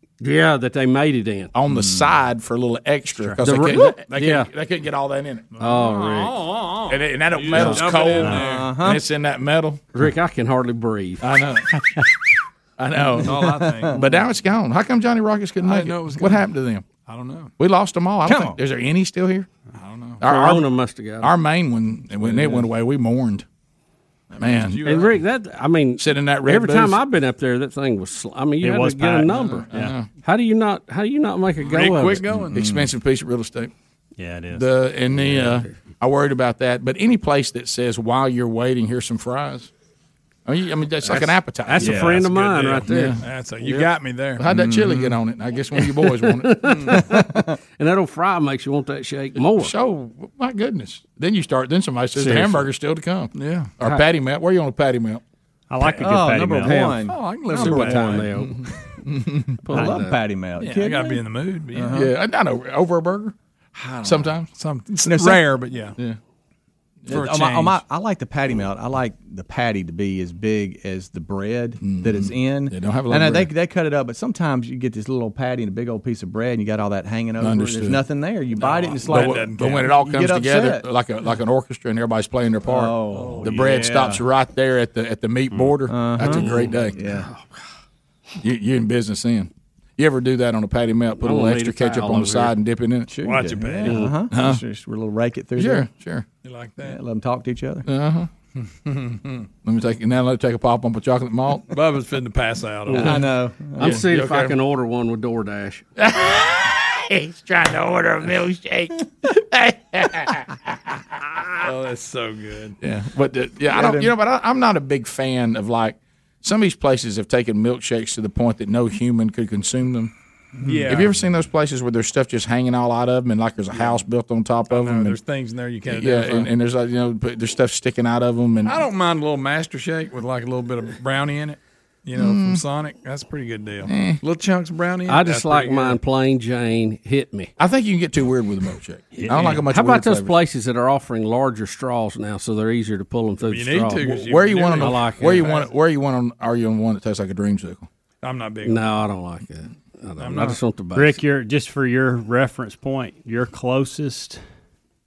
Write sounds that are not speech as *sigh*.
Yeah, that they made it in on the Mm. side for a little extra because The they, ri- couldn't, they, Yeah. couldn't, they couldn't get all that in it. Oh, Rick. Uh-uh. And, it- and that You metal's just cold. dump it in there. Uh-huh. And it's in that metal. Rick, I can hardly breathe. I know. *laughs* I know. That's all I think. But now it's gone. How come Johnny Rockets couldn't I make didn't know it was What gone. happened to them? I don't know. We lost them all. Oh, I Come don't think, on. Oh, is there any still here? I don't know. Corona must have got 'em. Our *laughs* main one, when it went away, we mourned. Man. and Rick, that I mean, sitting in that red every booth. time I've been up there, that thing was. Sl- I mean, you It had was to get packed. a number. Uh-huh. I know. How do you not? How do you not make a go Rick, of quit it? Mm-hmm. going. Expensive piece of real estate. Yeah, it is. The and the uh, I worried about that. But any place that says while you're waiting, here's some fries. I mean, you- I mean, that's, like That's- an appetizer. that's a Yeah, friend that's of a good mine deal. right there. Yeah. That's a- you got me there. How'd that chili Mhm. get on it? I guess one of you boys want it. and that old fry makes you want *laughs* that shake more. So, my goodness. Then you start. Then somebody says Seriously. the hamburger's still to come. Yeah. Or Hi. patty melt. Where you on a patty melt? I like a good Oh, patty number melt. one. Oh, I can Number listen to what time one. they *laughs* open. I Like love that. patty melt. You Yeah, I kidding gotta me? be in the mood, but yeah. Uh-huh. Yeah, I, I know. Over a burger? know. Sometimes. *laughs* Some- it's No, rare, but yeah. *laughs* Yeah. For a on my, on my- change. I like the patty melt. I like the patty to be as big as the bread that it's in. They Mm-hmm. don't have a lot and of they they cut it up, but sometimes you get this little old patty and a big old piece of bread, and you got all that hanging over. it. Understood. There's nothing there. You bite it, and it's But like. when- but, when it all you comes get together, upset. like a, like an orchestra, and everybody's playing their part, Oh, the bread yeah. stops right there at the at the meat border. That's a Uh-huh. great day. Yeah, you, you're in business then. You ever do that on a patty melt? I Put a little won't extra eat a pie ketchup all on the over side here. and dip it in. Sure you Watch do. it, Patty. Yeah, uh-huh. Just- just a little rake it through Sure, there. sure. You like Yeah, let them talk to each other. Uh huh. Let me take now. Let me take a pop on a chocolate malt. Bubba's finna pass out. on I it. know. I'm Yeah. seeing You if okay? I can order one with DoorDash. *laughs* He's trying to order a milkshake. oh, that's so good. Ah. Yeah, but the, yeah, I don't. You know, but I, I'm not a big fan of like some of these places have taken milkshakes to the point that no human could consume them. Mm-hmm. Yeah. Have you ever seen those places where there's stuff just hanging all out of them and like there's a house built on top of them? Oh, there's things in there you can't. yeah, identify. and, and there's like you know but there's stuff sticking out of them and I don't mind a little master shake with like a little bit of brownie in it. You know, Mm. from Sonic, that's a pretty good deal. Eh. Little chunks of brownie. In it, I just that's like pretty mine plain Jane. Hit me. I think you can get too weird with a milkshake. I don't like how much How about weird those flavors. places that are offering larger straws now, so they're easier to pull them through You the need straw? to, 'cause Where you want I on? like where it. you want? Where you want on? Are you on one that tastes like a dreamsicle? good. I'm not big. on No, I don't like that. I, don't. I just want the base. Rick, your just for your reference point, your closest